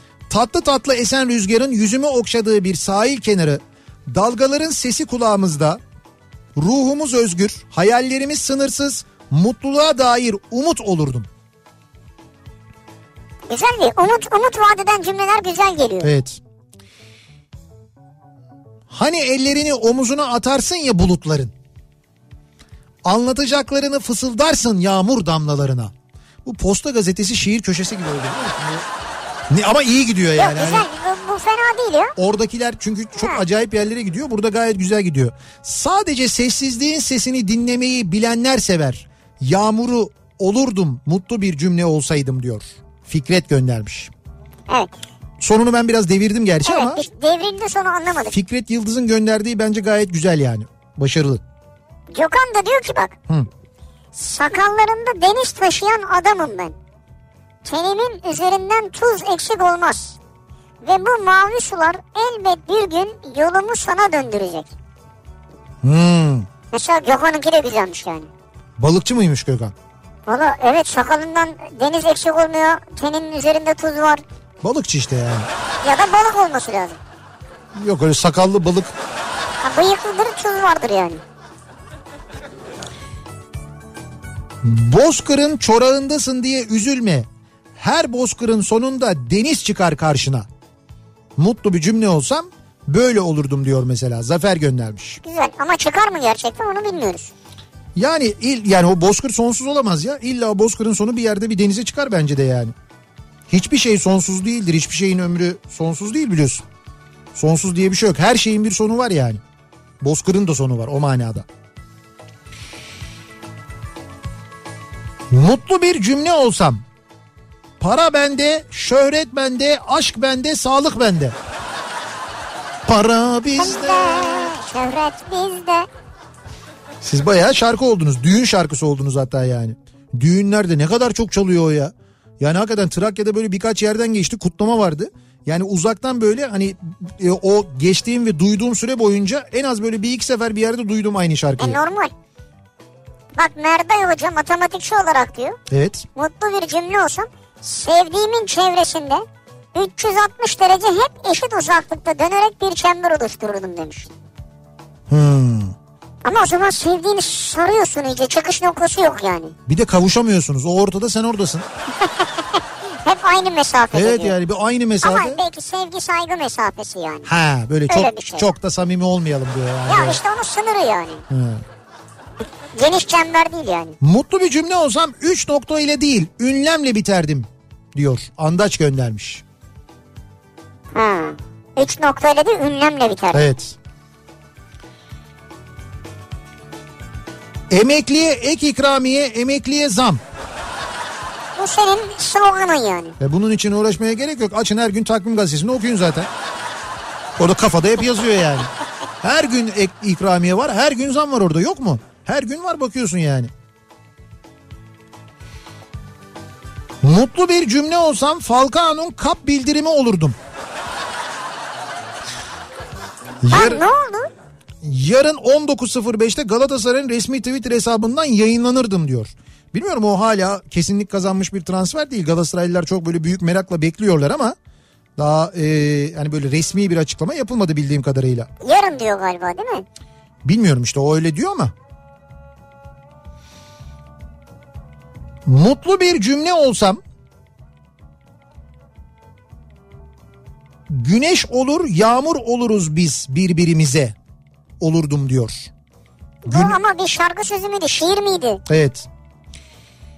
Tatlı tatlı esen rüzgarın yüzümü okşadığı bir sahil kenarı, dalgaların sesi kulağımızda, ruhumuz özgür, hayallerimiz sınırsız, mutluluğa dair umut olurdum. Güzel bir umut, umut vadeden cümleler güzel geliyor. Evet. Hani ellerini omuzuna atarsın ya bulutların. Anlatacaklarını fısıldarsın yağmur damlalarına. Bu posta gazetesi şiir köşesi gibi oldu. değil mi? Ne, ama iyi gidiyor Yok yani. güzel Hani bu, bu fena değil ya. oradakiler çünkü çok Ha. acayip yerlere gidiyor. Burada gayet güzel gidiyor. Sadece sessizliğin sesini dinlemeyi bilenler sever. Yağmuru olurdum mutlu bir cümle olsaydım diyor. Fikret göndermiş. Evet. Sonunu ben biraz devirdim gerçi Evet ama. biz devrildi sonu anlamadık. Fikret Yıldız'ın gönderdiği bence gayet güzel yani. Başarılı. Gökhan da diyor ki bak. Hı. Sakallarımda deniz taşıyan adamım ben. Tenimin üzerinden tuz eksik olmaz. Ve bu mavi sular elbet bir gün yolumu sana döndürecek. Hmm. Mesela Gökhan'ınki de güzelmiş yani. Balıkçı mıymış Gökhan? Valla evet sakalından deniz eksik olmuyor. Teninin üzerinde tuz var. Balıkçı işte yani. Ya da balık olması lazım. Yok öyle sakallı balık. Ha, bıyıklıdır tuz vardır yani. Bozkır'ın çorağındasın diye üzülme. Her bozkırın sonunda deniz çıkar karşına. Mutlu bir cümle olsam böyle olurdum diyor mesela. Zafer göndermiş. Güzel ama çıkar mı gerçekten onu bilmiyoruz. Yani il, yani o bozkır sonsuz olamaz ya. İlla o bozkırın sonu bir yerde bir denize çıkar bence de yani. Hiçbir şey sonsuz değildir. Hiçbir şeyin ömrü sonsuz değil biliyorsun. Sonsuz diye bir şey yok. Her şeyin bir sonu var yani. Bozkırın da sonu var o manada. Mutlu bir cümle olsam. Para bende, şöhret bende, aşk bende, sağlık bende. Para bizde. Şöhret bizde. Siz bayağı şarkı oldunuz. Düğün şarkısı oldunuz hatta yani. Düğünlerde ne kadar çok çalıyor o ya. Yani hakikaten Trakya'da böyle birkaç yerden geçti. Kutlama vardı. Yani uzaktan böyle hani e, o geçtiğim ve duyduğum süre boyunca en az böyle bir iki sefer bir yerde duydum aynı E şarkıyı. normal. Bak Merday Hoca matematikçi olarak diyor. Evet. Mutlu bir cümle olsun. Sevdiğimin çevresinde 360 derece hep eşit uzaklıkta dönerek bir çember oluştururdum demiş. Hmm. Ama o zaman sevdiğini sarıyorsun iyice. Çıkış noktası yok yani. Bir de kavuşamıyorsunuz. O ortada sen oradasın. Hep aynı mesafede Evet diyor. yani bir aynı Ama mesafe. belki sevgi saygı mesafesi yani. Ha böyle Öyle çok bir şey. çok da samimi olmayalım diyor yani. Ya işte onun sınırı yani. Hmm. Geniş çember değil yani. Mutlu bir cümle olsam 3 nokta ile değil ünlemle biterdim diyor. Andaç göndermiş. Ha. Üç noktayla değil ünlemle biter. Evet. Emekliye ek ikramiye, emekliye zam. Bu senin sloganın yani. Ve E, bunun için uğraşmaya gerek yok. Açın her gün takvim gazetesini okuyun zaten. Orada kafada hep yazıyor yani. Her gün ek ikramiye var, her gün zam var orada yok mu? Her gün var bakıyorsun yani. Mutlu bir cümle olsam Falcao'nun kap bildirimi olurdum. Yar- Lan ne oldu? Yarın 19.05'te Galatasaray'ın resmi Twitter hesabından yayınlanırdım diyor. Bilmiyorum o hala kesinlik kazanmış bir transfer değil. Galatasaraylılar çok böyle büyük merakla bekliyorlar ama daha e, hani böyle resmi bir açıklama yapılmadı bildiğim kadarıyla. Yarın diyor galiba değil mi? Bilmiyorum işte o öyle diyor ama. Mutlu bir cümle olsam güneş olur yağmur oluruz biz birbirimize olurdum diyor. Bu ama bir şarkı sözü müydü? Şiir miydi? Evet.